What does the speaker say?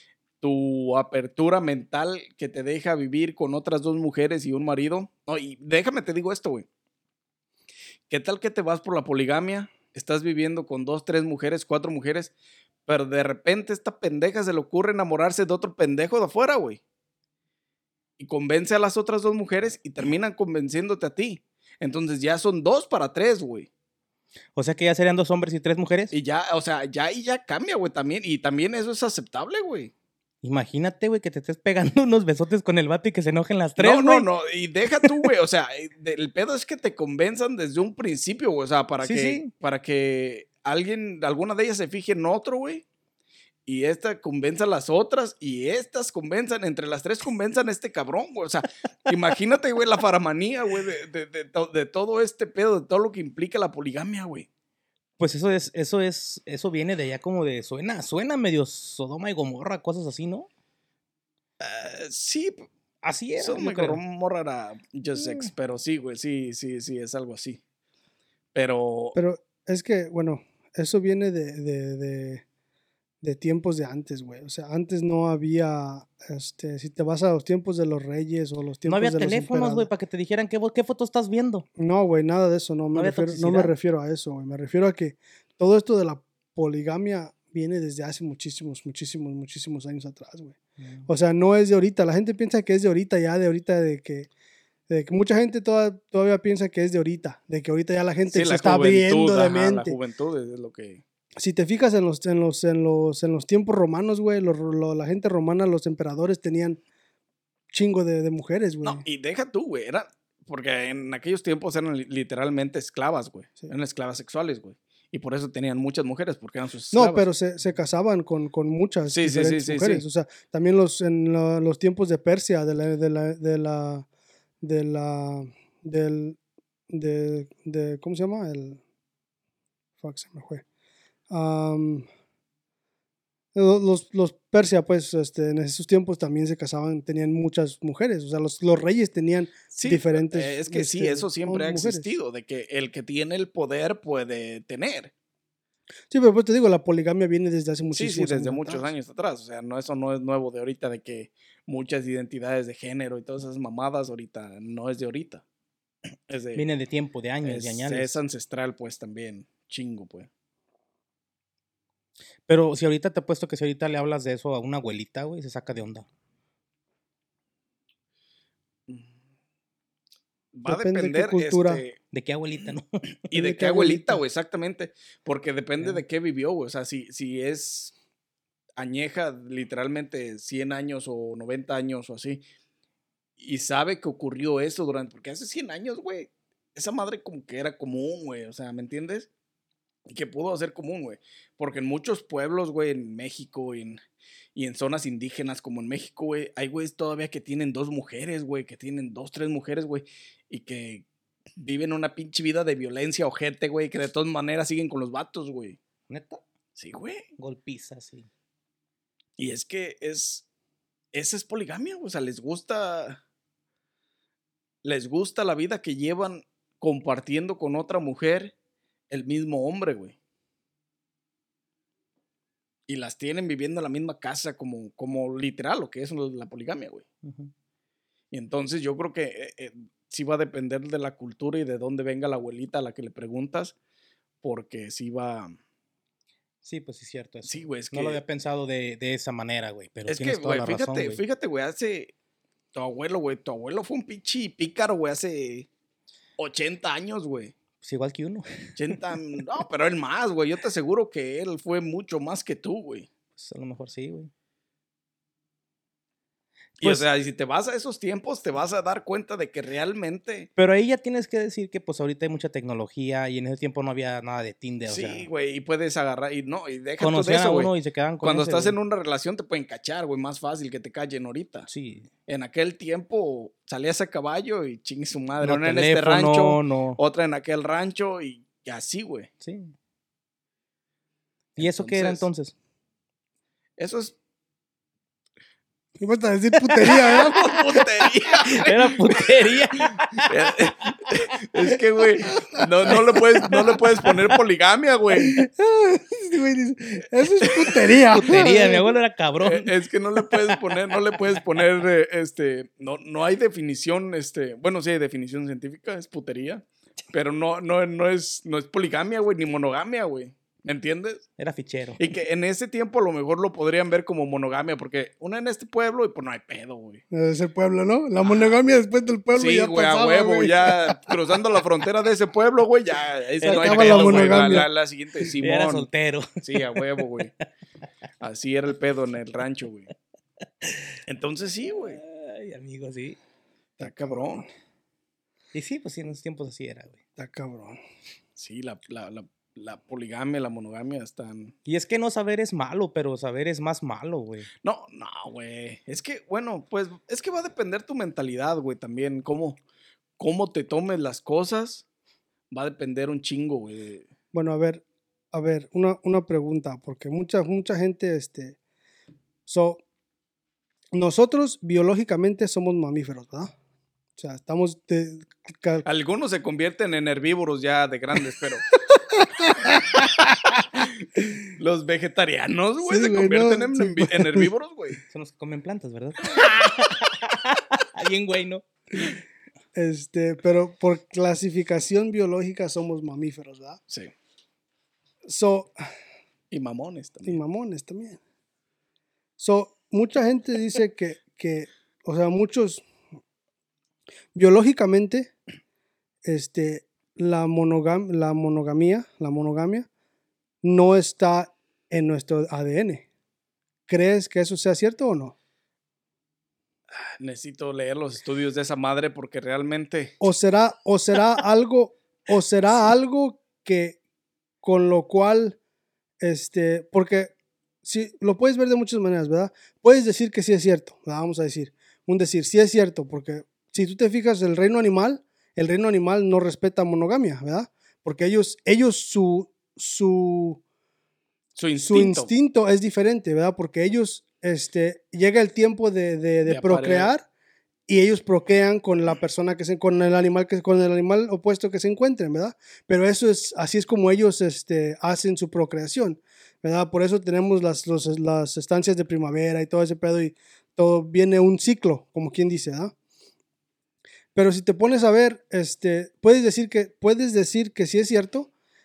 tu apertura mental que te deja vivir con otras dos mujeres y un marido. No, y déjame te digo esto, güey. ¿Qué tal que te vas por la poligamia? Estás viviendo con dos, tres mujeres, cuatro mujeres, pero de repente esta pendeja se le ocurre enamorarse de otro pendejo de afuera, güey. Y convence a las otras dos mujeres y terminan convenciéndote a ti. Entonces ya son dos para tres, güey. O sea que ya serían dos hombres y tres mujeres. Y ya, o sea, ya y ya cambia, güey, también. Y también eso es aceptable, güey. Imagínate, güey, que te estés pegando unos besotes con el vato y que se enojen las tres. No, no, güey. no. Y deja tú, güey. O sea, eh, de- el pedo es que te convenzan desde un principio, güey. O sea, para Sí, que, sí. para que alguien, alguna de ellas se fije en otro, güey. Y esta convenza a las otras y estas convenzan, entre las tres convenzan a este cabrón, güey. O sea, imagínate, güey, la faramanía, güey, de, de- de to- de todo este pedo, de todo lo que implica la poligamia, güey. Pues eso es, eso es, eso viene de allá como de suena, suena medio Sodoma y Gomorra, cosas así, ¿no? Ah, Eh, sí, Así es. Eso me Gomorra era Just Sex, Mm. pero sí, güey, sí, sí, sí, es algo así. Pero, Pero es que, bueno, eso viene de, de, de- de tiempos de antes, güey. O sea, antes no había, este, si te vas a los tiempos de los reyes o No los tiempos había de los teléfonos, güey, emperadores. para que te dijeran qué, vo- qué foto estás viendo. No, güey, nada de eso. No me, había refiero, no me toxicidad. refiero a eso, güey. Me refiero a que todo esto de la poligamia viene desde hace muchísimos, muchísimos, muchísimos años atrás, güey. Mm. O sea, no es de ahorita. La gente piensa que es de ahorita, ya de ahorita, de que, de que mucha gente toda- todavía piensa que es de ahorita, de que ahorita ya la gente sí, se la está abriendo juventud, de ajá, la mente. juventud es lo que... Si te fijas en los, en los, en los, en los tiempos romanos, güey, los- lo- la gente romana, los emperadores tenían chingo de, de mujeres, güey. No, y deja tú, güey, era... Porque en aquellos tiempos eran li- literalmente esclavas, güey. Sí. Eran esclavas sexuales, güey. Y por eso tenían muchas mujeres, porque eran sus No, esclavas. pero se, se casaban con, con muchas Sí, sí, sí, diferentes sí, sí. mujeres. O sea, también los, en la- los tiempos de Persia, de la, de la, de la, de la, del, de, de- ¿cómo se llama? El, fuck, se me fue. Am, lo- los, los Persia, pues, este, en esos tiempos también se casaban, tenían muchas mujeres. O sea, los, los reyes tenían, Sí, diferentes, eh, Es que sí, este, eso siempre ha hombres, mujeres. existido, de que el que tiene el poder puede tener. sí, pero pues te digo, la poligamia viene desde hace Sí, muchísimos sí, desde atrás. muchos años atrás. O sea, no, eso no es nuevo de ahorita, de que muchas identidades de género y todas esas mamadas ahorita no es de ahorita. Es de. Viene de tiempo, de años, es, de añales. es ancestral, pues también. Chingo, pues. Pero si ahorita te he puesto que si ahorita le hablas de eso a una abuelita, güey, se saca de onda. Va Depende a de qué depender. cultura. este, ¿De qué abuelita, no? y de qué abuelita, güey, exactamente. Porque depende de qué vivió, güey. O sea, si, si es añeja literalmente 100 años o 90 años o así, y sabe que ocurrió eso durante, porque hace 100 años, güey, esa madre como que era común, güey. O sea, ¿me entiendes? Y que pudo ser común, güey. Porque en muchos pueblos, güey, en México y en, y en zonas indígenas como en México, güey, hay güeyes todavía que tienen dos mujeres, güey, que tienen dos, tres mujeres, güey, y que viven una pinche vida de violencia ojete, güey, que de todas maneras siguen con los vatos, güey. Neta, Sí, güey. golpiza, sí. Y es que es. Esa es poligamia, güey. o sea, les gusta. Les gusta la vida que llevan compartiendo con otra mujer el mismo hombre, güey. Y las tienen viviendo en la misma casa, como, como literal, lo que es la poligamia, güey. Ujú. Y entonces yo creo que eh, eh, sí va a depender de la cultura y de dónde venga la abuelita a la que le preguntas, porque sí va... Sí, pues sí, cierto. eso. Sí, güey, es que... no lo había pensado de, de esa manera, güey, pero es que, tienes toda güey, la fíjate, razón, güey. fíjate, güey, hace... Tu abuelo, güey, tu abuelo fue un pinche pícaro, güey, hace 80 años, güey. Pues igual que uno. 80... no, pero él más, güey. Yo te aseguro que él fue mucho más que tú, güey. Pues a lo mejor sí, güey. Y Pues- o sea, y si te vas a esos tiempos, te vas a dar cuenta de que realmente... Pero ahí ya tienes que decir que pues ahorita hay mucha tecnología y en ese tiempo no había nada de Tinder, o Sí, sea, güey, y puedes agarrar... Y no, y deja tú de conocían a eso, güey. uno y se quedaban con Cuando ese, estás güey. en una relación te pueden cachar, güey, más fácil que te callen ahorita. Sí. En aquel tiempo salías a caballo y chingue su madre, no una en este teléfono, rancho, no. otra en aquel rancho y así, güey. Sí. ¿Y eso qué era entonces? Eso es Me falta decir putería, ¿verdad? putería. Era putería. es que, güey, no, no, le puedes, no le puedes poner poligamia, güey. Este güey dice, Eso es putería. putería, mi abuelo era cabrón. Eh, Es que no le puedes poner, no le puedes poner, eh, este, no, no hay definición, este, bueno, sí hay definición científica, es putería, pero no, no, no es, no es poligamia, güey, ni monogamia, güey. ¿Me entiendes? Era fichero. Y que en ese tiempo a lo mejor lo podrían ver como monogamia, porque una en este pueblo y pues no hay pedo, güey. Ese pueblo, ¿no? La monogamia después del pueblo Sí, ya güey, pasaba, a huevo, güey. ya cruzando la frontera de ese pueblo, güey, ya, ahí sí Se no hay acaba la pedo, güey. La, monogamia. la- la siguiente, Era Simón. soltero. Sí, a huevo, güey. Así era el pedo en el rancho, güey. Entonces sí, güey. Ay, amigo, sí. Está cabrón. Y sí, pues sí, en esos tiempos así era, güey. Está cabrón. Sí, la, la, la, la poligamia, la monogamia están. Y es que no saber es malo, pero saber es más malo, güey. No, no, güey. Es que, bueno, pues es que va a depender tu mentalidad, güey, también. Cómo, cómo te tomes las cosas va a depender un chingo, güey. Bueno, a ver, a ver, una, una pregunta, porque mucha, mucha gente, este, so, nosotros biológicamente somos mamíferos, ¿verdad? O sea, estamos de- ca- Algunos se convierten en herbívoros ya de grandes, pero. Los vegetarianos, güey, Sí, se güey, convierten no, en, sí, en vi- en herbívoros, güey. Son los que comen plantas, ¿verdad? Bien, güey, ¿no? este, pero por clasificación biológica somos mamíferos, ¿verdad? Sí. So, Y mamones y también. mamones también. So, mucha gente dice que, que, o sea, muchos, biológicamente, este, la, monogam- la monogamia, la monogamia, no está en nuestro ADN. ¿Crees que eso sea cierto o no? Necesito leer los estudios de esa madre porque realmente. ¿O será, o será algo, o será algo que, con lo cual, este, porque sí, lo puedes ver de muchas maneras, ¿verdad? Puedes decir que sí es cierto, ¿verdad? vamos a decir, un decir, sí es cierto, porque si tú te fijas, el reino animal, el reino animal no respeta monogamia, ¿verdad? Porque ellos, ellos su, su, Su su instinto. instinto es diferente, ¿verdad? Porque ellos, este, llega el tiempo de, de- de De aparear. procrear y ellos procrean con la persona que se, con el animal que, con el animal opuesto que se encuentren, ¿verdad? Pero eso es, así es como ellos, este, hacen su procreación, ¿verdad? Por eso tenemos las, los- las estancias de primavera y todo ese pedo y todo viene un ciclo, como quien dice, ¿verdad? Pero si te pones a ver, este, puedes decir que puedes decir que sí es cierto,